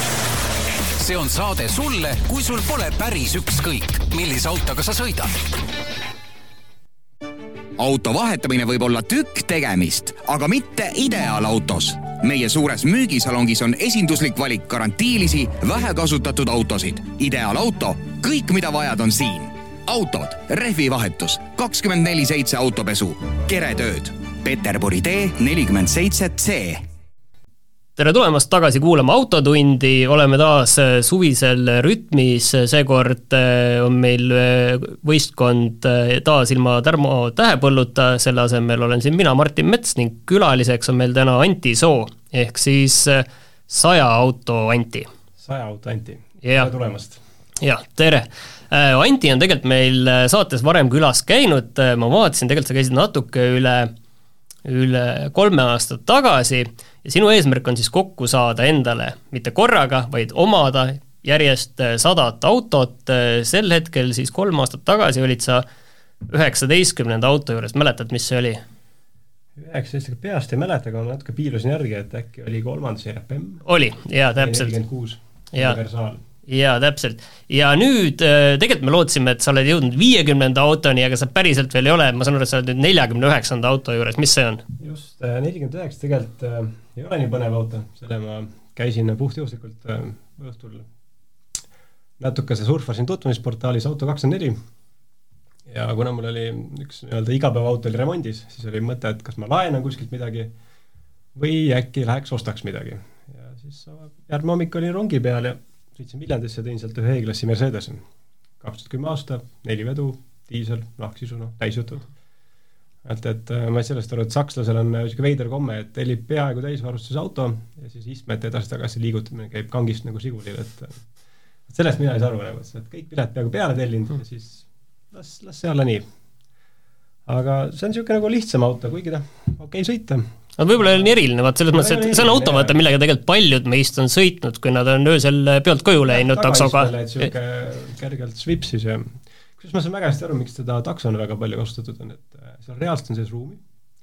see on saade sulle, kui sul pole päris ükskõik, millise autoga sa sõidad. auto vahetamine võib olla tükk tegemist, aga mitte ideaalautos. meie suures müügisalongis on esinduslik valik garantiilisi, vähekasutatud autosid. ideaalauto, kõik, mida vajad, on siin. autod, rehvivahetus, kakskümmend neli seitse autopesu, keretööd. Peterburi tee nelikümmend seitse C tere tulemast tagasi kuulama Autotundi, oleme taas äh, suvisel rütmis, seekord äh, on meil äh, võistkond taas ilma Tarmo Tähepõlluta, selle asemel olen siin mina, Martin Mets ning külaliseks on meil täna Anti Soo, ehk siis saja auto Anti. saja auto Anti, tere tulemast! jah, tere! Anti on tegelikult meil saates varem külas käinud, ma vaatasin, tegelikult sa käisid natuke üle, üle kolme aastat tagasi ja sinu eesmärk on siis kokku saada endale mitte korraga, vaid omada järjest äh, sadat autot, äh, sel hetkel siis kolm aastat tagasi olid sa üheksateistkümnenda auto juures, mäletad, mis see oli? üheksateist, ega peast ei mäleta, aga ma natuke piilusin järgi, et äkki oli kolmandas ERPM. oli, jaa, täpselt. nelikümmend kuus, universaal jaa, täpselt. ja nüüd äh, tegelikult me lootsime, et sa oled jõudnud viiekümnenda autoni, aga sa päriselt veel ei ole, ma saan aru, et sa oled nüüd neljakümne üheksanda auto juures, mis see on? just, nelikümmend üheksa tegelikult ei ole nii põnev auto, selle ma käisin puhtjuhuslikult äh, õhtul natukese surfasin tutvumisportaalis Auto24 ja kuna mul oli üks nii-öelda igapäevaauto oli remondis, siis oli mõte, et kas ma laenan kuskilt midagi või äkki läheks ostaks midagi. ja siis järgmine hommik olin rongi peal ja sõitsin Viljandisse, tõin sealt ühe E-klassi Mercedese. kaks tuhat kümme aasta, neli vedu, diisel, nahksisu, noh, täisjutud. Et, et äh, ma sain sellest aru, et sakslasel on niisugune veider komme, et tellib peaaegu täisvarustuse auto ja siis istmete edasi-tagasi liigutamine käib kangist nagu sigulil, et sellest mina ei saa aru nagu, et kõik pilet peaaegu peale tellinud ja siis las, las see olla nii. aga see on niisugune nagu lihtsam auto, kuigi ta okei okay, sõita no võib-olla oli nii eriline, vaat selles mõttes, et see on auto, vaata, millega tegelikult paljud meist on sõitnud, kui nad on öösel peolt koju läinud taksoga. niisugune kergelt svipsis ja kusjuures ma saan väga hästi aru, miks seda taksona väga palju kasutatud on, et äh, seal reaalselt on sees ruumi,